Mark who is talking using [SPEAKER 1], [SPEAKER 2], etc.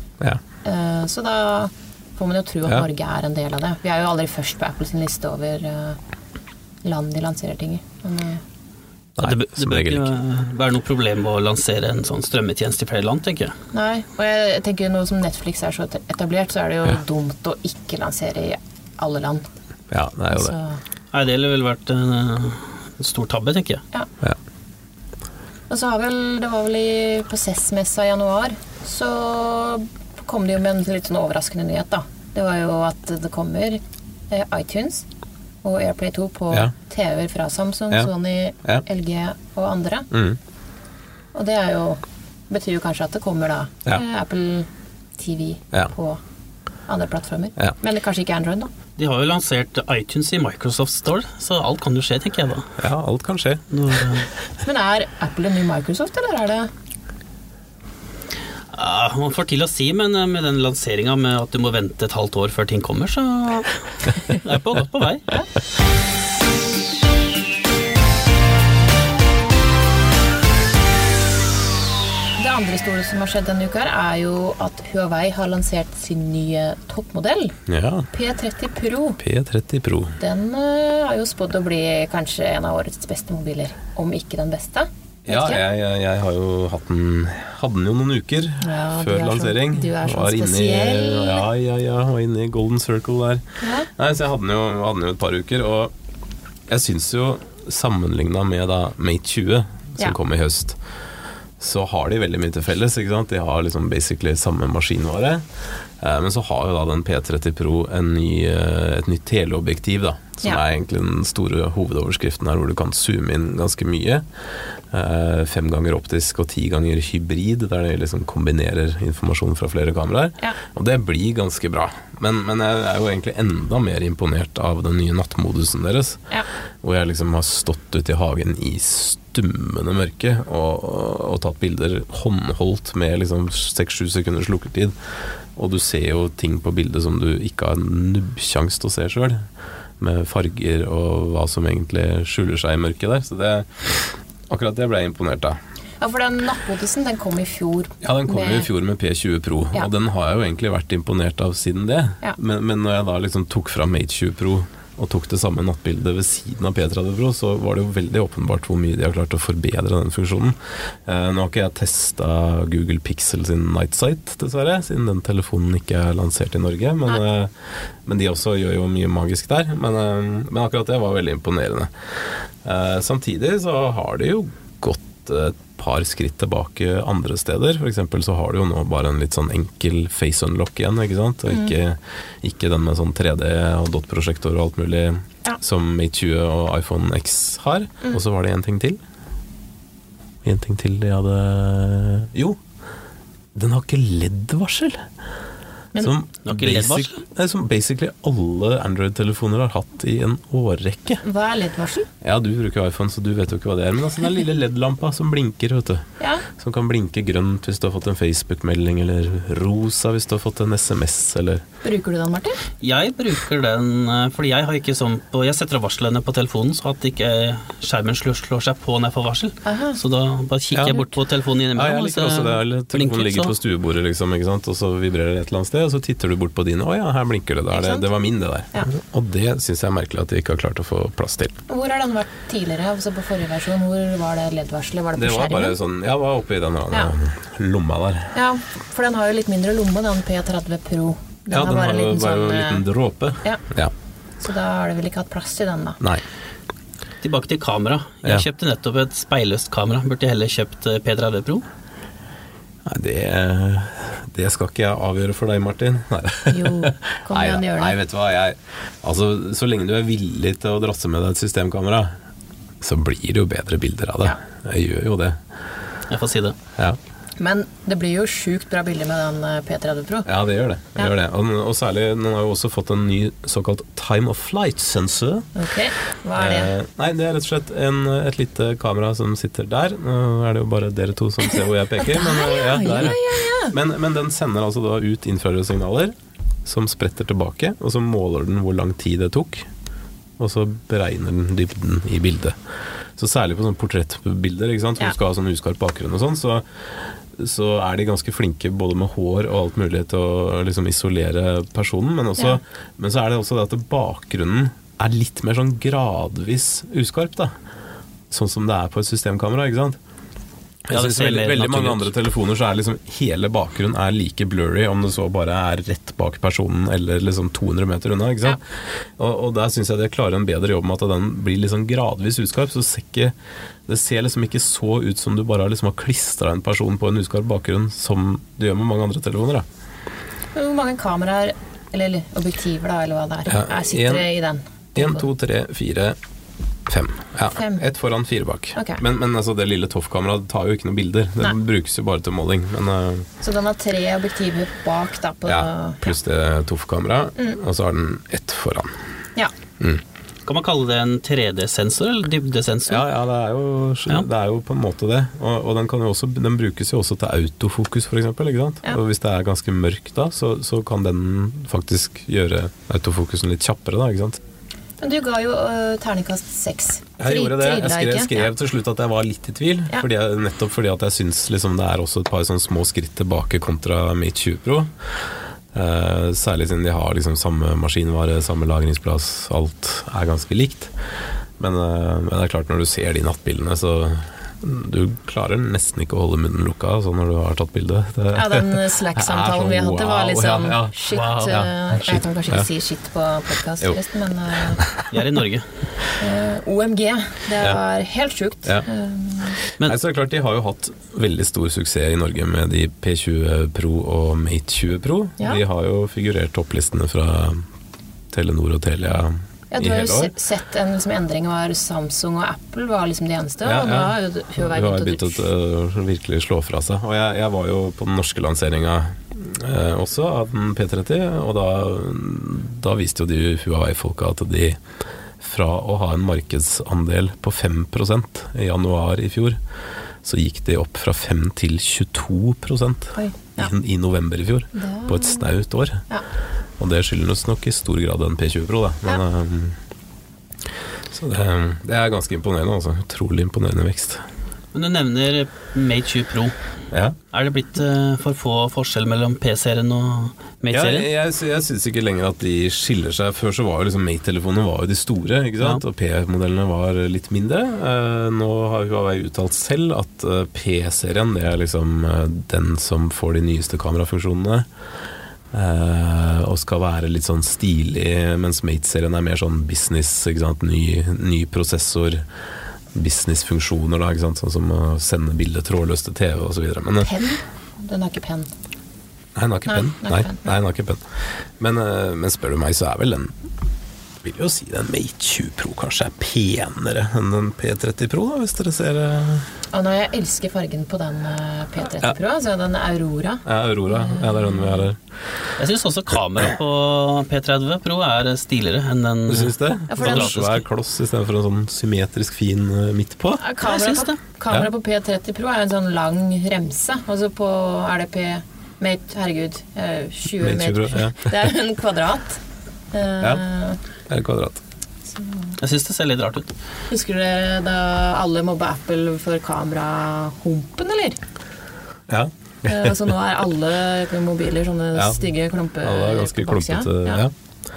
[SPEAKER 1] Ja.
[SPEAKER 2] Eh, så da får man jo tro at
[SPEAKER 1] Ja.
[SPEAKER 2] Norge er en del av det. Vi er jo aldri først på Apples liste over eh, land de lanserer ting i. Men, eh,
[SPEAKER 3] Så det,
[SPEAKER 1] Nei,
[SPEAKER 3] bø- det
[SPEAKER 1] som
[SPEAKER 3] bør
[SPEAKER 1] regel
[SPEAKER 3] ikke være noe problem med å lansere en sånn strømmetjeneste i flere land, tenker jeg.
[SPEAKER 2] Nei, og jeg tenker nå som Netflix er så etablert, så er det jo dumt å ikke lansere i alle land.
[SPEAKER 1] Ja, det er jo
[SPEAKER 2] Så,
[SPEAKER 1] det.
[SPEAKER 3] Nei, det ville vel vært en, eh, en stor tabbe, tenker jeg.
[SPEAKER 2] ja.
[SPEAKER 1] Ja.
[SPEAKER 2] Og så har vel, det var vel i Prosessmessa i januar, så kom det jo med en litt sånn overraskende nyhet, da. Det var jo at det kommer eh, iTunes og Airplay 2 på
[SPEAKER 1] Ja.
[SPEAKER 2] TV-er fra Samsung,
[SPEAKER 1] Ja.
[SPEAKER 2] Sony,
[SPEAKER 1] Ja.
[SPEAKER 2] LG og andre.
[SPEAKER 1] Mm.
[SPEAKER 2] Og det er jo, betyr jo kanskje at det kommer da
[SPEAKER 1] Ja.
[SPEAKER 2] eh, Apple TV
[SPEAKER 1] Ja.
[SPEAKER 2] på andre plattformer.
[SPEAKER 1] Ja.
[SPEAKER 2] Men kanskje ikke Android, da.
[SPEAKER 3] De har jo lansert iTunes i Microsoft Store, så alt kan jo skje, tenker jeg da.
[SPEAKER 1] Ja, alt kan skje.
[SPEAKER 3] Når, eh,
[SPEAKER 2] Men er Apple en ny Microsoft, eller er det
[SPEAKER 3] Ja, man får til å si, men eh, med den lanseringa med at du må vente et halvt år før ting kommer, så er jeg på godt på vei.
[SPEAKER 2] Det andre store som har skjedd denne uka, her, er jo at Huawei har lansert sin nye toppmodell,
[SPEAKER 1] Ja.
[SPEAKER 2] P30 Pro.
[SPEAKER 1] P30 Pro.
[SPEAKER 2] Den eh, har jo spådd å bli kanskje en av årets beste mobiler, om ikke den beste. Vet
[SPEAKER 1] Ja,
[SPEAKER 2] ikke.
[SPEAKER 1] jeg, jeg, jeg har jo hatt den Hadde den jo noen uker
[SPEAKER 2] Ja, du
[SPEAKER 1] før
[SPEAKER 2] er så-
[SPEAKER 1] lansering.
[SPEAKER 2] du er så
[SPEAKER 1] Var inne i-
[SPEAKER 2] spesiell.
[SPEAKER 1] Ja, ja, ja. Var inne i golden circle der.
[SPEAKER 2] Ja.
[SPEAKER 1] Nei, så jeg hadde den jo, hadde den jo et par uker, og jeg syns jo sammenligna med da Mate 20, som
[SPEAKER 2] Ja.
[SPEAKER 1] kom i høst, så har de veldig mye til felles. ikke sant? De har liksom basically samme maskinvare. Eh, Men så har jo da den P30 Pro en ny, eh, et nytt teleobjektiv, da. Som
[SPEAKER 2] Ja.
[SPEAKER 1] er egentlig den store hovedoverskriften her, hvor du kan zoome inn ganske mye. Eh, Fem ganger optisk og ti ganger hybrid, der de liksom kombinerer informasjon fra flere kameraer.
[SPEAKER 2] Ja.
[SPEAKER 1] Og det blir ganske bra. Men, men jeg er jo egentlig enda mer imponert av den nye nattmodusen deres.
[SPEAKER 2] Ja.
[SPEAKER 1] Hvor jeg liksom har stått ute i hagen i stummende mørke og, og, og tatt bilder håndholdt med liksom seks-sju sekunders lukketid. Og du ser jo ting på bildet som du ikke har nubbsjanse til å se sjøl. Med farger og hva som egentlig skjuler seg i mørket der. Så det, akkurat det ble jeg imponert av.
[SPEAKER 2] ja, for den nattmodusen, den kom i fjor.
[SPEAKER 1] Ja, den kom jo i
[SPEAKER 2] med-
[SPEAKER 1] fjor med P20 Pro,
[SPEAKER 2] Ja.
[SPEAKER 1] og den har jeg jo egentlig vært imponert av siden det.
[SPEAKER 2] Ja.
[SPEAKER 1] Men, men når jeg da liksom tok fra Mate 20 Pro og tok det samme nattbildet ved siden av P30 Pro, så var det jo veldig åpenbart hvor mye de har klart å forbedre den funksjonen. Eh, nå har ikke jeg testa Google Pixel sin Nightsight, dessverre, siden den telefonen ikke er lansert i Norge. Men, eh, men de også gjør jo mye magisk der. Men, eh, men akkurat det var veldig imponerende. Eh, samtidig så har de jo gått eh, et par skritt tilbake andre steder. For eksempel så har du jo nå bare en litt sånn enkel face unlock igjen, ikke sant. Og ikke,
[SPEAKER 3] Mm.
[SPEAKER 1] ikke den med sånn 3D og dot-prosjektor og alt mulig
[SPEAKER 2] Ja.
[SPEAKER 1] som Mate 20 og iPhone X har.
[SPEAKER 3] Mm.
[SPEAKER 1] Og så var det én ting til. En ting til de hadde Jo, den har ikke LED-varsel!
[SPEAKER 2] Men-
[SPEAKER 1] Som,
[SPEAKER 3] Den har ikke
[SPEAKER 1] basic- nei, som basically alle Android-telefoner har hatt i en årrekke.
[SPEAKER 2] Hva er LED-varsel?
[SPEAKER 1] Ja, du bruker jo iPhone, så du vet jo ikke hva det er. Men altså, den lille LED-lampa som blinker, vet du.
[SPEAKER 2] Ja.
[SPEAKER 1] Som kan blinke grønt hvis du har fått en Facebook-melding, eller rosa hvis du har fått en SMS, eller
[SPEAKER 2] Bruker du den, Martin?
[SPEAKER 3] Jeg bruker den eh, fordi jeg har ikke sånn på, Jeg setter av varslene på telefonen, så at ikke skjermen slår, slår seg på når jeg får varsel.
[SPEAKER 2] Aha.
[SPEAKER 3] Så da bare kikker
[SPEAKER 1] Ja.
[SPEAKER 3] jeg bort på telefonen
[SPEAKER 1] Ja,
[SPEAKER 3] innimellom.
[SPEAKER 1] jeg
[SPEAKER 3] og
[SPEAKER 1] liker
[SPEAKER 3] så
[SPEAKER 1] også det. Eller
[SPEAKER 3] blinker litt,
[SPEAKER 1] telefonen
[SPEAKER 3] sånn.
[SPEAKER 1] ligger på
[SPEAKER 3] så-
[SPEAKER 1] stuebordet, liksom, ikke sant? og så vibrerer det et eller annet sted, og så titter du bort på dine. Å ja, her blinker det. Da
[SPEAKER 2] Ikke
[SPEAKER 1] er det,
[SPEAKER 2] sant?
[SPEAKER 1] det var min, det der.
[SPEAKER 2] Ja.
[SPEAKER 1] Og det syns jeg er merkelig at de ikke har klart å få plass til.
[SPEAKER 2] Hvor har den vært tidligere? Altså på forrige versjon, hvor var det LED-varselet? Var det
[SPEAKER 1] Det
[SPEAKER 2] på
[SPEAKER 1] var bare
[SPEAKER 2] skjermen?
[SPEAKER 1] sånn Ja, hva er oppi den her, lomma der?
[SPEAKER 2] Ja, for den har jo litt mindre lomme, den P30 Pro. Den
[SPEAKER 1] Ja,
[SPEAKER 2] har
[SPEAKER 1] den
[SPEAKER 2] bare
[SPEAKER 1] var
[SPEAKER 2] en
[SPEAKER 1] jo
[SPEAKER 2] liten
[SPEAKER 1] bare
[SPEAKER 2] sånn
[SPEAKER 1] en liten dråpe.
[SPEAKER 2] ja,
[SPEAKER 1] Ja.
[SPEAKER 2] Så da har du vel ikke hatt plass til den, da.
[SPEAKER 1] Nei.
[SPEAKER 3] Tilbake til kamera. Jeg
[SPEAKER 1] Ja.
[SPEAKER 3] kjøpte nettopp et speilløst kamera. Burde jeg heller kjøpt eh, P30 Pro.
[SPEAKER 1] Nei, det, det skal ikke jeg avgjøre for deg, Martin. Nei.
[SPEAKER 2] Jo, kom
[SPEAKER 1] Nei,
[SPEAKER 2] igjen,
[SPEAKER 1] da.
[SPEAKER 2] gjør
[SPEAKER 1] Nei,
[SPEAKER 2] det.
[SPEAKER 1] vet du hva. Jeg, altså, så lenge du er villig til å drasse med deg et systemkamera, så blir det jo bedre bilder av det. Jeg gjør jo det.
[SPEAKER 3] Jeg får si det.
[SPEAKER 1] Ja,
[SPEAKER 2] Men det blir jo sjukt bra bilder med den eh, P30 Pro.
[SPEAKER 1] ja det gjør det. det,
[SPEAKER 2] Ja.
[SPEAKER 1] gjør det. Og, den- og særlig, den har jo også fått en ny såkalt time of flight-sensor.
[SPEAKER 2] Ok, hva er det?
[SPEAKER 1] Eh, nei, det er rett og slett en, et lite kamera som sitter der. Nå er det jo bare dere to som ser hvor jeg peker. men, eh, ja,
[SPEAKER 2] ja,
[SPEAKER 1] der,
[SPEAKER 2] ja, ja.
[SPEAKER 1] Men, men den sender altså da ut infrarøde signaler som spretter tilbake, og så måler den hvor lang tid det tok. Og så beregner den dybden i bildet. Så særlig på sånne portrettbilder, ikke sant? hvor
[SPEAKER 2] Ja.
[SPEAKER 1] du skal ha sånn uskarp bakgrunn og sånn, så så er de ganske flinke både med hår og alt mulig til å liksom isolere personen, men, også,
[SPEAKER 2] Ja.
[SPEAKER 1] men så er det også det at bakgrunnen er litt mer sånn gradvis uskarp, da. Sånn som det er på et systemkamera, ikke sant. Jeg
[SPEAKER 3] Ja, det
[SPEAKER 1] synes
[SPEAKER 3] ser
[SPEAKER 1] veldig,
[SPEAKER 3] mer
[SPEAKER 1] veldig mange
[SPEAKER 3] naturlig ut.
[SPEAKER 1] andre telefoner så er liksom hele bakgrunnen er like blurry, om det så bare er rett bak personen eller liksom 200 meter unna. ikke sant? Og, og der syns jeg det klarer en bedre jobb med at den blir liksom gradvis uskarp. så ser ikke, Det ser liksom ikke så ut som du bare har liksom har klistra en person på en uskarp bakgrunn, som du gjør med mange andre telefoner. da.
[SPEAKER 2] Hvor mange kameraer Eller, eller objektiver, da, eller hva det er.
[SPEAKER 1] Ja,
[SPEAKER 2] Jeg sitter
[SPEAKER 1] en-
[SPEAKER 2] i den.
[SPEAKER 1] Én, to, tre, fire, fem. Ja,
[SPEAKER 2] Fem.
[SPEAKER 1] Ett foran, fire bak.
[SPEAKER 2] Ok.
[SPEAKER 1] Men, men altså, det lille Toff-kameraet tar jo ikke noen bilder. Det
[SPEAKER 2] Nei.
[SPEAKER 1] brukes jo bare til måling. Men eh,
[SPEAKER 2] Så den har tre objektiver bak, da. På, Mm.
[SPEAKER 1] ja, pluss det Toff-kameraet, og så har den ett foran.
[SPEAKER 2] Ja.
[SPEAKER 3] Kan man kalle det en 3D-sensor eller dybdesensor?
[SPEAKER 1] Ja, ja, det er jo,
[SPEAKER 3] Ja.
[SPEAKER 1] det er jo på en måte det. Og, og den, kan jo også, den brukes jo også til autofokus, for eksempel. Ikke sant?
[SPEAKER 2] Ja.
[SPEAKER 1] Og hvis det er ganske mørkt da, så, så kan den faktisk gjøre autofokusen litt kjappere, da. Ikke sant?
[SPEAKER 2] Men du ga jo øh, terningkast seks.
[SPEAKER 1] Jeg
[SPEAKER 2] Fri-
[SPEAKER 1] gjorde det. Jeg
[SPEAKER 2] trilla
[SPEAKER 1] skrev,
[SPEAKER 2] ikke?
[SPEAKER 1] skrev til slutt at jeg var litt i tvil.
[SPEAKER 2] Ja.
[SPEAKER 1] Fordi jeg, nettopp fordi at jeg syns liksom, det er også et par sånne små skritt tilbake kontra Mate 20 Pro. Eh, særlig siden de har liksom samme maskinvare, samme lagringsplass, alt er ganske likt. Men, eh, men det er klart, når du ser de nattbildene, så du klarer nesten ikke å holde munnen lukka altså, når du har tatt bildet. Det,
[SPEAKER 2] Ja, den eh,
[SPEAKER 1] Det er
[SPEAKER 2] Slack-samtalen
[SPEAKER 1] sånn,
[SPEAKER 2] vi hadde, var
[SPEAKER 1] wow,
[SPEAKER 2] litt sånn
[SPEAKER 1] ja, ja.
[SPEAKER 2] shit.
[SPEAKER 3] Wow,
[SPEAKER 1] ja.
[SPEAKER 2] øh, Jeg
[SPEAKER 1] Shit,
[SPEAKER 2] kan kanskje
[SPEAKER 1] ja.
[SPEAKER 2] ikke si shit på podkast,
[SPEAKER 1] Jo.
[SPEAKER 2] forresten, men øh,
[SPEAKER 3] Vi er i Norge.
[SPEAKER 2] øh, OMG. Det
[SPEAKER 1] Ja.
[SPEAKER 2] var helt sjukt.
[SPEAKER 1] Ja.
[SPEAKER 2] Øh,
[SPEAKER 3] Men-
[SPEAKER 1] Nei, så er det klart, De har jo hatt veldig stor suksess i Norge med de P20 Pro og Mate 20 Pro.
[SPEAKER 2] Ja.
[SPEAKER 1] De har jo figurert topplistene fra Telenor og Telia
[SPEAKER 2] Ja,
[SPEAKER 1] i
[SPEAKER 2] du har jo
[SPEAKER 1] hele år.
[SPEAKER 2] se- sett en liksom, endring var Samsung og Apple var liksom de eneste.
[SPEAKER 1] Ja,
[SPEAKER 2] Og
[SPEAKER 1] ja.
[SPEAKER 2] da har jo
[SPEAKER 1] De
[SPEAKER 2] Huawei
[SPEAKER 1] har
[SPEAKER 2] begynt
[SPEAKER 1] begynt
[SPEAKER 2] å
[SPEAKER 1] å øh, virkelig slå fra seg. Og jeg, jeg var jo på den norske lanseringa eh, også av den P30, og da, da viste jo de Huawei-folka at de fra å ha en markedsandel på 5 i januar i fjor, så gikk de opp fra 5 til 22
[SPEAKER 2] Oi, ja.
[SPEAKER 1] i, i november i fjor.
[SPEAKER 2] Da-
[SPEAKER 1] På et snaut år.
[SPEAKER 2] Ja.
[SPEAKER 1] Og det skyldes nok i stor grad en P20 Pro, da. Men, ehm, så det, ehm, det er ganske imponerende, altså. Utrolig imponerende vekst.
[SPEAKER 3] Men du nevner Mate 20 Pro.
[SPEAKER 1] Ja.
[SPEAKER 3] Er det blitt eh, for få forskjell mellom P-serien og
[SPEAKER 1] jeg,
[SPEAKER 3] Mate-serien?
[SPEAKER 1] jeg, sy- jeg syns ikke lenger at de skiller seg. Før så var jo liksom Mate-telefonene var jo de store, ikke sant?
[SPEAKER 3] Ja.
[SPEAKER 1] og P-modellene var litt mindre. Eh, nå har Huawei uttalt selv at eh, P-serien det er liksom eh, den som får de nyeste kamerafunksjonene. eh, og skal være litt sånn stilig, mens Mate-serien er mer sånn business. Ikke sant? Ny, ny prosessor, businessfunksjoner, da, ikke sant? sånn som å sende bilder trådløst til TV osv. Men eh,
[SPEAKER 2] Penn? Den har ikke penn.
[SPEAKER 1] Nei, den har ikke
[SPEAKER 2] Nei,
[SPEAKER 1] penn.
[SPEAKER 2] den
[SPEAKER 1] Nei,
[SPEAKER 2] har ikke penn.
[SPEAKER 1] nei, den har ikke penn. Men, eh, men spør du meg, så er vel den Vil jo si den Mate 20 Pro kanskje er penere enn den P30 Pro, da, hvis dere ser eh,
[SPEAKER 2] Og nå, jeg elsker fargen på den eh, P30
[SPEAKER 1] Ja.
[SPEAKER 2] Pro, altså den Aurora.
[SPEAKER 1] ja, Aurora.
[SPEAKER 2] Mm.
[SPEAKER 1] Ja, det er den vi har her.
[SPEAKER 3] Jeg syns også kameraet på P30 Pro er eh, stiligere enn den
[SPEAKER 1] Du syns det?
[SPEAKER 2] Ja, for
[SPEAKER 1] sånn
[SPEAKER 3] den-
[SPEAKER 1] svær kloss istedenfor en sånn symmetrisk fin eh, midt på?
[SPEAKER 2] Ja,
[SPEAKER 3] Jeg
[SPEAKER 2] Kamera,
[SPEAKER 3] syns
[SPEAKER 2] på,
[SPEAKER 3] det.
[SPEAKER 2] kamera på P30 Pro er jo en sånn lang remse, og så på er det P Mate, herregud, eh, 20
[SPEAKER 1] Mate 20 Pro,
[SPEAKER 2] meter.
[SPEAKER 1] ja.
[SPEAKER 2] Det er jo en kvadrat. Eh,
[SPEAKER 1] Ja. Det er kvadrat.
[SPEAKER 3] Jeg syns det ser litt rart ut.
[SPEAKER 2] Husker dere da alle mobba Apple for kamerahumpen, eller?
[SPEAKER 1] Ja.
[SPEAKER 2] Eh, Altså nå er alle mobiler sånne
[SPEAKER 1] Ja.
[SPEAKER 2] stygge klumpe
[SPEAKER 1] Ja, det er ganske
[SPEAKER 2] på baksida.
[SPEAKER 1] klumpete.
[SPEAKER 2] Ja.
[SPEAKER 1] Ja.